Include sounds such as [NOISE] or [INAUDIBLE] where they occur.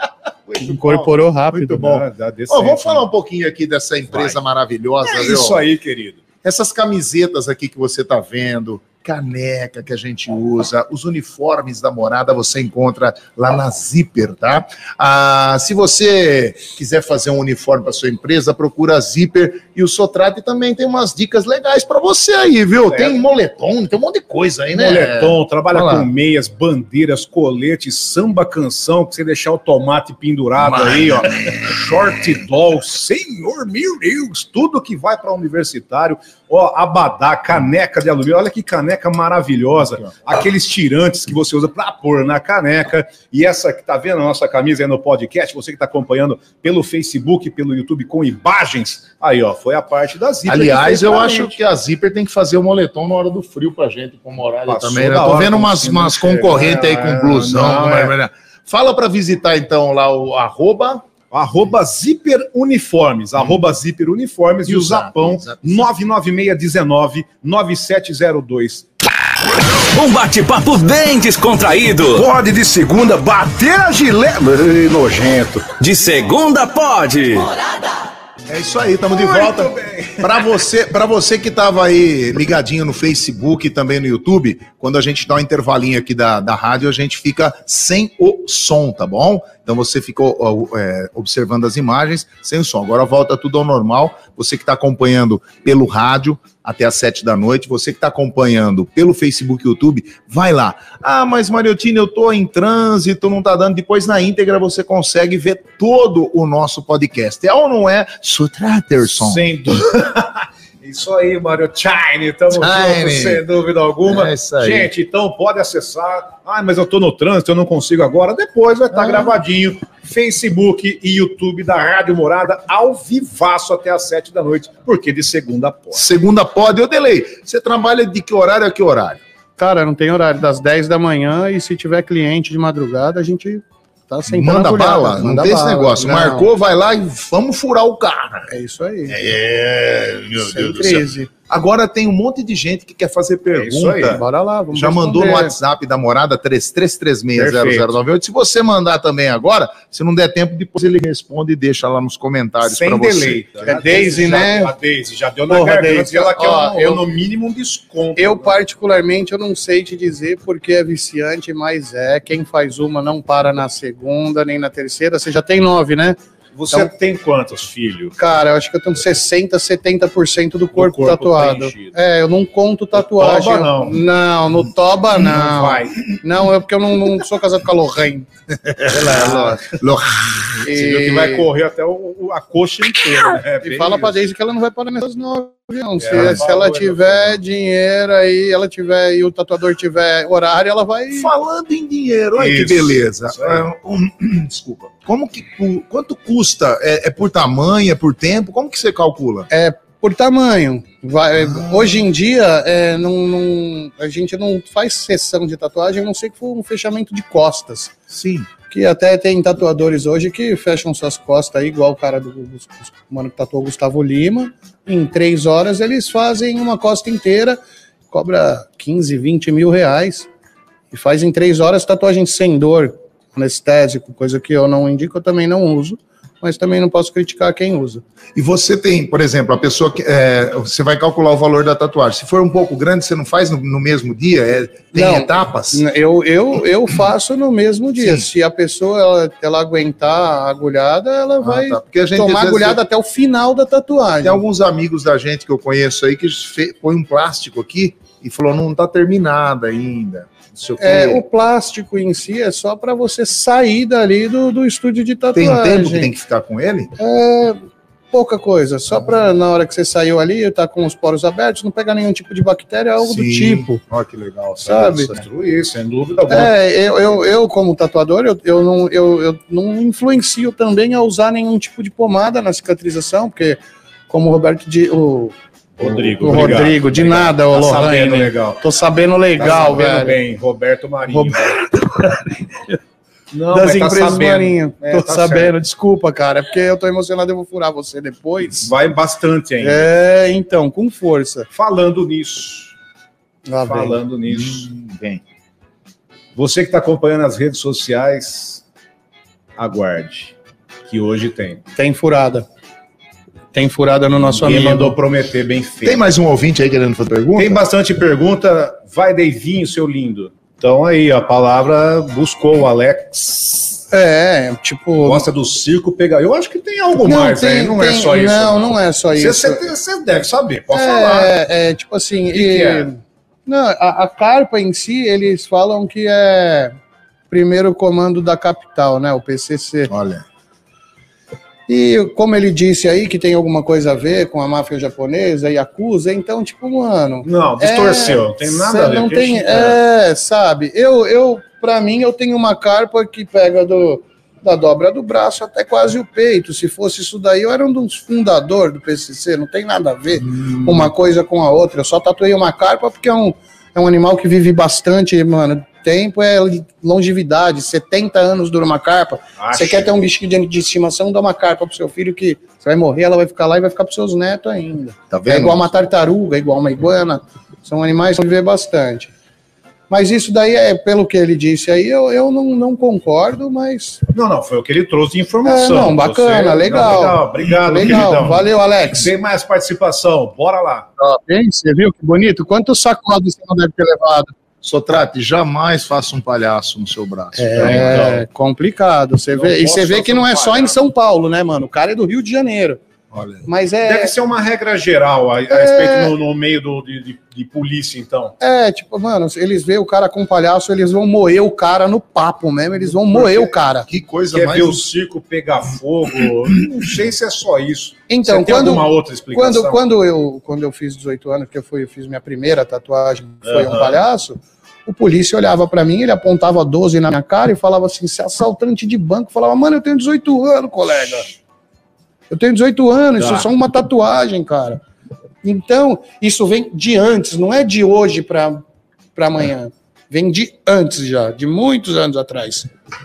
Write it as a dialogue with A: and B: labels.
A: incorporou rápido.
B: Muito bom. Dá decência,
C: Ó, vamos falar
B: né?
C: um pouquinho aqui dessa empresa maravilhosa,
B: É
C: viu?
B: isso aí, querido.
C: Essas camisetas aqui que você está vendo, caneca que a gente usa, os uniformes da morada você encontra lá na Zipper, tá? Ah, se você quiser fazer um uniforme para sua empresa, procura a Zipper e o Sotrate também tem umas dicas legais para você aí, viu?
B: Certo.
C: Tem moletom, tem um monte de coisa aí, né?
B: Moletom, trabalha
C: Vai lá.
B: com meias, bandeiras, coletes, samba canção, que você deixar o tomate pendurado
C: Mano,
B: aí, ó.
C: é.
B: Short doll, senhor, meu Deus, tudo que vai para universitário, ó, abadá, caneca de alumínio, olha que caneca maravilhosa, aqueles tirantes que você usa para pôr na caneca, e essa que tá vendo a nossa camisa aí no podcast, você que tá acompanhando pelo Facebook, pelo YouTube com imagens, aí, ó, foi a parte da Zipper.
C: Aliás, eu acho que a Zipper tem que fazer o moletom na hora do frio pra gente, com morada
B: Passou
C: também. né?
B: da
C: Tô
B: hora,
C: vendo
B: não
C: umas,
B: sei, não
C: umas
B: chega.
C: concorrentes aí
B: É,
C: com blusão.
B: não,
C: mas-
B: é.
C: mas- Fala pra visitar então lá o arroba.
B: Arroba Zipper Uniformes, arroba Zipper Uniformes e o
C: Exato,
B: Zapão
C: exato.
B: 99619 9702.
D: Um bate-papo bem descontraído.
B: Pode de segunda bater a gileta. Nojento.
D: De segunda pode.
C: É isso aí, estamos de
B: Muito
C: volta.
B: bem. [LAUGHS]
C: Pra você, para você que tava aí ligadinho no Facebook e também no YouTube, quando a gente dá um intervalinho aqui da, da rádio, a gente fica sem o som, tá bom? Então você ficou ó, é, observando as imagens sem o som. Agora volta tudo ao normal. Você que está acompanhando pelo rádio até às sete da noite, você que está acompanhando pelo Facebook e YouTube, vai lá. Ah, mas Mariotini, eu tô em trânsito, não tá dando. Depois na íntegra você consegue ver todo o nosso podcast. É ou não é? Sutraterson.
B: Sem dúvida. [LAUGHS] Isso aí, Mário Chine. Tamo junto,
C: Chine.
B: sem dúvida alguma.
C: É isso aí.
B: Gente, então pode acessar. Ah, mas eu tô no trânsito, eu não consigo agora. Depois vai estar
C: Ah.
B: gravadinho. Facebook e YouTube da Rádio Morada ao vivaço até às sete da noite, porque de segunda a pós.
C: Segunda pode, eu delay. Você trabalha de que horário a que horário?
A: Cara, não tem horário, das 10 da manhã e se tiver cliente de madrugada, a gente tá sem
C: Manda bala, não tem esse negócio. Marcou, vai lá e vamos furar o cara.
A: É isso aí.
C: É, meu
A: sem crise.
C: Agora tem um monte de gente que quer fazer
B: É isso aí.
C: pergunta.
A: Bora lá, vamos
C: Já mandou no
A: responder.
C: WhatsApp da morada 33360098. Se você mandar também agora, se não der tempo, depois ele responde e deixa lá nos comentários para
B: Sem
C: você.
B: delay.
A: É Daisy, né?
B: A Daisy já deu na
A: Porra,
B: garganta
A: Daisy,
B: e ela quer
A: ó,
B: um-
A: eu-
B: no mínimo um desconto.
A: Eu,
B: né?
A: particularmente, eu não sei te dizer porque é viciante, mas é. Quem faz uma não para na segunda, nem na terceira. Você já tem nove, né?
B: Você
A: Então-
B: tem quantos, filho?
A: Cara, eu acho que eu tenho 60%, 70% do corpo,
B: corpo
A: tatuado.
B: preenchido.
A: É, eu não conto tatuagem.
B: toba, não. Hum.
A: Não, no toba não. Não,
B: vai.
A: é porque eu não, não sou casado com a Lorraine.
C: É, Lo-
B: [LAUGHS] Você viu que vai correr até o- o- a coxa inteira. né? É
A: E
B: bem
A: fala pra
B: isso.
A: Daisy que ela não vai parar nessas nove, não. Se,
B: ela
A: se ela
B: falou,
A: tiver dinheiro aí, ela tiver e o tatuador tiver horário, ela vai.
C: Falando em dinheiro, olha que
B: Isso,
C: beleza.
B: isso aí.
C: Ah, um- [CLEARS THROAT] Desculpa. Como que cu- quanto custa? É, é por tamanho, é por tempo? Como que você calcula? É,
A: Por tamanho. Vai- Hoje em dia, é, não- não- a gente não faz sessão de tatuagem, a não sei que for um fechamento de costas.
C: Sim.
A: Que até tem tatuadores hoje que fecham suas costas aí, igual o cara do Gus- Gus- mano que tatuou o Gustavo Lima. Em três horas eles fazem uma costa inteira, cobra 15, 20 mil reais. E faz em três horas tatuagem sem dor, anestésico, coisa que eu não indico, eu também não uso. Mas também não posso criticar quem usa.
C: E você tem, por exemplo, a pessoa que é, você vai calcular o valor da tatuagem. Se for um pouco grande, você não faz no, no mesmo dia? É- tem
A: Não.
C: etapas?
A: Eu, eu, eu faço no mesmo dia. Se a pessoa ela, ela aguentar a agulhada, ela
C: Ah,
A: vai
C: tá. Porque a gente às
A: tomar
C: vezes,
A: agulhada até o final da tatuagem.
C: Tem alguns amigos da gente que eu conheço aí que fe- põe um plástico aqui e falou: não tá terminada ainda. Não sei o quê.
A: É, o plástico em si é só pra você sair dali do, do estúdio de
C: Tem um
A: tatuagem.
C: tempo que tem Ah. que ficar com ele?
A: É pouca coisa. Só pra na hora que você saiu ali, tá com os poros abertos, não pegar nenhum tipo de bactéria, algo do
C: Sim.
A: tipo.
C: Olha que legal,
A: Sabe?
C: Nossa.
B: Destruir, sem dúvida alguma.
A: É, eu, eu, eu, como tatuador, eu, eu, não, eu, eu não influencio também a usar nenhum tipo de pomada na cicatrização, porque como o Roberto de, o,
B: Rodrigo,
A: o
B: obrigado.
A: Rodrigo, de
B: Obrigado.
A: nada, o
B: Tá sabendo
A: Lohane.
B: legal.
A: Tô sabendo
B: Tá
A: legal,
B: sabendo
A: velho.
B: bem, Roberto Marinho. Não,
A: das
B: mas tá
A: empresas
B: sabendo.
A: Marinho.
B: É,
A: tô
B: tá
A: sabendo, desculpa, cara, é porque eu tô emocionado, eu vou furar você depois.
B: Vai bastante ainda.
A: É, então, com força.
B: Falando nisso,
A: Lá vem.
B: falando nisso.
C: Bem.
B: Hum, Você que está acompanhando as redes sociais, aguarde, que hoje tem.
A: Tem furada. Tem furada no nosso
B: Quem
A: amigo.
B: mandou prometer bem
C: Tem
B: feito.
C: mais um ouvinte aí querendo fazer pergunta?
B: Tem bastante pergunta. Vai, Deivinho, seu lindo. Então aí, ó, a palavra buscou o Alex.
A: É, tipo.
B: Gosta do circo pegar. Eu acho que tem algo mais, né? Não é
A: tem-
B: só isso.
A: Não, não é só isso.
B: Você, você deve saber, pode falar.
A: É, é, tipo assim,
B: Que que
A: e-
B: é?
A: não, a, a carpa em si, eles falam que é primeiro comando da capital, né? O PCC.
C: Olha.
A: E como ele disse aí que tem alguma coisa a ver com a máfia japonesa e acusa, então, tipo, mano.
B: Não, distorceu. não tem nada
A: É, cê
B: a ver.
A: Não
B: porque
A: tem,
B: a gente-
A: é, sabe? Eu, eu, pra mim, eu tenho uma carpa que pega do, da dobra do braço até quase o peito. Se fosse isso daí, eu era um dos fundadores do PCC. Não tem nada a ver
B: Hum.
A: uma coisa com a outra. Eu só tatuei uma carpa porque é um, é um animal que vive bastante, mano. Tempo é longevidade. 70 anos dura uma carpa.
B: Acho.
A: Você quer ter um bichinho de, de estimação, dá uma carpa pro seu filho que você vai morrer, ela vai ficar lá e vai ficar pros seus netos ainda.
C: Tá
A: É
C: vendo?
A: igual uma tartaruga, é igual uma iguana. São animais que vivem bastante. Mas isso daí é pelo que ele disse aí, eu, eu não, não concordo, mas.
B: Não, não, foi o que ele trouxe de informação.
A: É, não, bacana,
B: Não,
A: legal.
B: Obrigado,
A: legal.
B: queridão.
A: Valeu, Alex.
B: Sem mais participação, bora lá.
A: Você viu que bonito? Quantos sacodes você não deve ter levado?
C: Sotrate, jamais faça um palhaço no seu braço.
B: Então,
A: É complicado. Você
B: Não
A: vê, e
B: posso
A: você vê que não é só em
B: atrapalhar.
A: São Paulo, né, mano? O cara é do Rio de Janeiro.
C: Olha.
A: Mas é.
B: Deve ser uma regra geral a, a respeito no, no meio do, de, de- de polícia, então.
A: É, tipo, mano, eles veem o cara com palhaço, eles vão moer o cara no papo mesmo, eles vão moer o cara.
C: Que coisa
B: Quer
C: mais. um
B: ver o circo pegar
A: [COUGHS]
B: fogo? não sei se é só isso. Você
A: Então,
B: tem
A: quando,
B: alguma outra explicação?
A: quando, quando, eu, quando eu fiz 18 anos, que eu, fui, eu fiz minha primeira tatuagem, que foi um
B: Aham.
A: palhaço, o polícia olhava pra mim, ele apontava 12 na minha cara e falava assim, se assaltante de banco, falava, mano, eu tenho 18 anos, colega. Eu tenho 18 anos,
B: Tá.
A: isso é só uma tatuagem, cara. Então, isso vem de antes, não é de hoje pra pra amanhã. Vem de antes já, de muitos anos atrás.